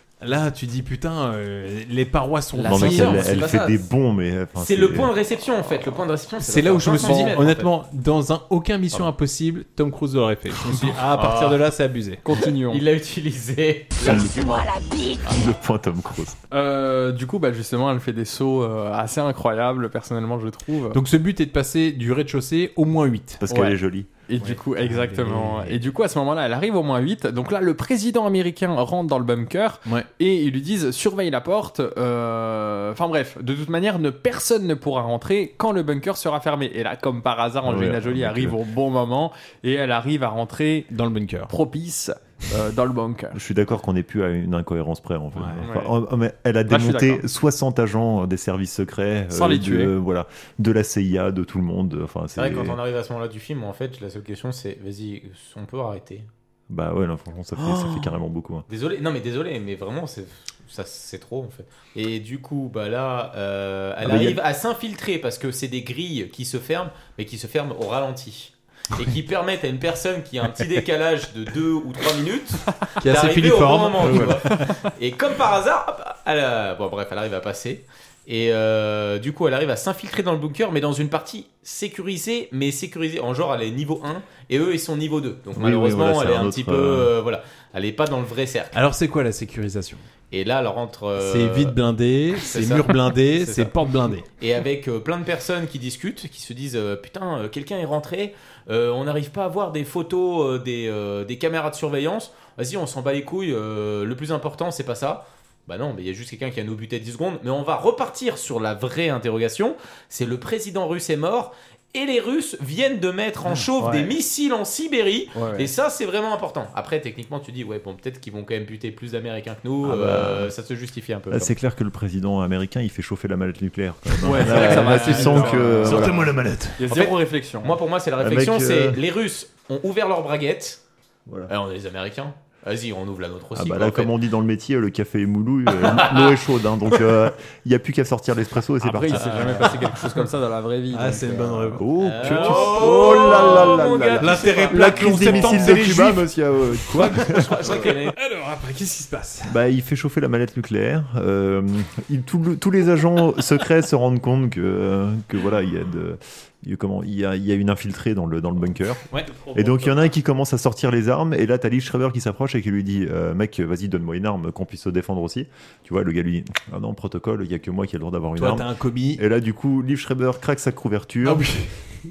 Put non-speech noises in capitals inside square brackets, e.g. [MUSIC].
Là, tu dis putain, euh, les parois sont Non, mais solides. elle, elle fait des bons, mais. enfin, C'est le point de réception en fait. Le point de réception, ça C'est doit là où je faire me 20 suis dit, centimètres, en fait. honnêtement, dans un aucun Mission Impossible, Tom Cruise l'aurait fait. Je me suis dit, ah, à partir Ah. de là, c'est abusé. Continuons. Ah, Il l'a utilisé. Laisse-moi la bite. Le point Tom Cruise. Euh, du coup, bah, justement, elle fait des sauts euh, assez incroyables, personnellement, je trouve. Donc ce but est de passer du rez-de-chaussée au moins 8. Parce Ouais. jolie. Et du coup, exactement. Et du coup, à ce moment-là, elle arrive au moins 8. Donc là, le président américain rentre dans le bunker et ils lui disent surveille la porte. Euh, Enfin bref, de toute manière, ne, personne ne pourra rentrer quand le bunker sera fermé. Et là, comme par hasard, Ah ouais, Angelina Jolie donc, arrive euh, au bon moment et elle arrive à rentrer dans le bunker. Propice euh, dans le bunker. Je suis d'accord qu'on n'est plus à une incohérence près. En fait. Enfin, Ouais. oh, oh, mais elle a Là, je suis démonté d'accord. 60 agents des services secrets. euh, Sans les de- tuer. Voilà, de la CIA, de tout le monde. Enfin, C'est vrai que quand on arrive à ce moment-là du film, en fait, la seule question c'est vas-y, on peut arrêter. Bah ouais, non, franchement, ça fait, ça Oh fait carrément beaucoup. hein. Désolé, non mais désolé, mais vraiment c'est ça c'est trop en fait. Et du coup, bah là, euh, elle Ah, mais il y a- arrive à s'infiltrer parce que c'est des grilles qui se ferment, mais qui se ferment au ralenti. Et qui permettent à une personne qui a un [LAUGHS] petit décalage de 2 ou 3 minutes Qui est assez d'arriver au filiforme. bon moment, tu Euh, voilà. vois. Et comme par hasard, hop, elle, euh, bon bref, elle arrive à passer. Et euh, du coup, elle arrive à s'infiltrer dans le bunker, mais dans une partie sécurisée, mais sécurisée. En genre, elle est niveau 1 et eux, ils sont niveau 2. Donc Oui, malheureusement, oui, voilà, elle c'est est un, un petit autre, peu. euh, euh, voilà, elle est pas dans le vrai cercle. Alors c'est quoi la sécurisation Et là, elle rentre. euh, C'est vide blindé, [LAUGHS] c'est c'est ça. mur [LAUGHS] blindé, C'est c'est ça. porte blindée. Et avec euh, plein de personnes qui discutent, qui se disent euh, Putain, euh, quelqu'un est rentré, euh, on n'arrive pas à voir des photos euh, des, euh, des caméras de surveillance. Vas-y, on s'en bat les couilles, euh, le plus important, c'est pas ça. Bah non, mais il y a juste quelqu'un qui a nous buté 10 secondes. Mais on va repartir sur la vraie interrogation c'est le président russe est mort. Et les Russes viennent de mettre en chauve ouais. des missiles en Sibérie. Ouais, ouais. Et ça, c'est vraiment important. Après, techniquement, tu dis, ouais, bon, peut-être qu'ils vont quand même buter plus d'Américains que nous. Ah bah. euh, ça se justifie un peu. Là, quand Ah, c'est clair que le président américain, il fait chauffer la mallette nucléaire. quand même. Ouais, c'est Là, vrai que ça là, va. tu sens que. voilà. Il y a zéro réflexion. Moi, pour moi, c'est la Le mec, réflexion c'est euh, les Russes ont ouvert leurs braguettes. Alors, on est les Américains. Vas-y, on ouvre la nôtre aussi. Ah bah quoi, là, en fait. comme on dit dans le métier, le café est moulu, euh, l'eau est chaude, hein, donc euh, il n'y a plus qu'à sortir l'espresso et c'est Après, parti. il s'est jamais passé quelque chose comme ça dans la vraie vie. Ah, c'est une bonne réponse. Oh, Euh, que tu- oh, Oh là là là mon là gars, là. tu sais L'intérêt pas. La crise des missiles de Cuba, [LAUGHS] monsieur. [LAUGHS] euh, Quoi Alors après, qu'est-ce qui se passe Bah, il fait chauffer la mallette nucléaire. euh, il- tout le- tous les agents secrets se rendent compte que, euh, que voilà, il y a de, il y a comment, il y a, il y a une infiltrée dans le dans le bunker. Ouais. Et donc il y en a un qui commence à sortir les armes. Et là, t'as Lee Schreiber qui s'approche et qui lui dit, euh, mec, vas-y, donne-moi une arme, qu'on puisse se défendre aussi. Tu vois, le gars lui dit, ah non, protocole, il y a que moi qui ai le droit d'avoir une Toi, arme. t'as un commis. Et là, du coup, Lee Schreiber craque sa couverture. Ah oui.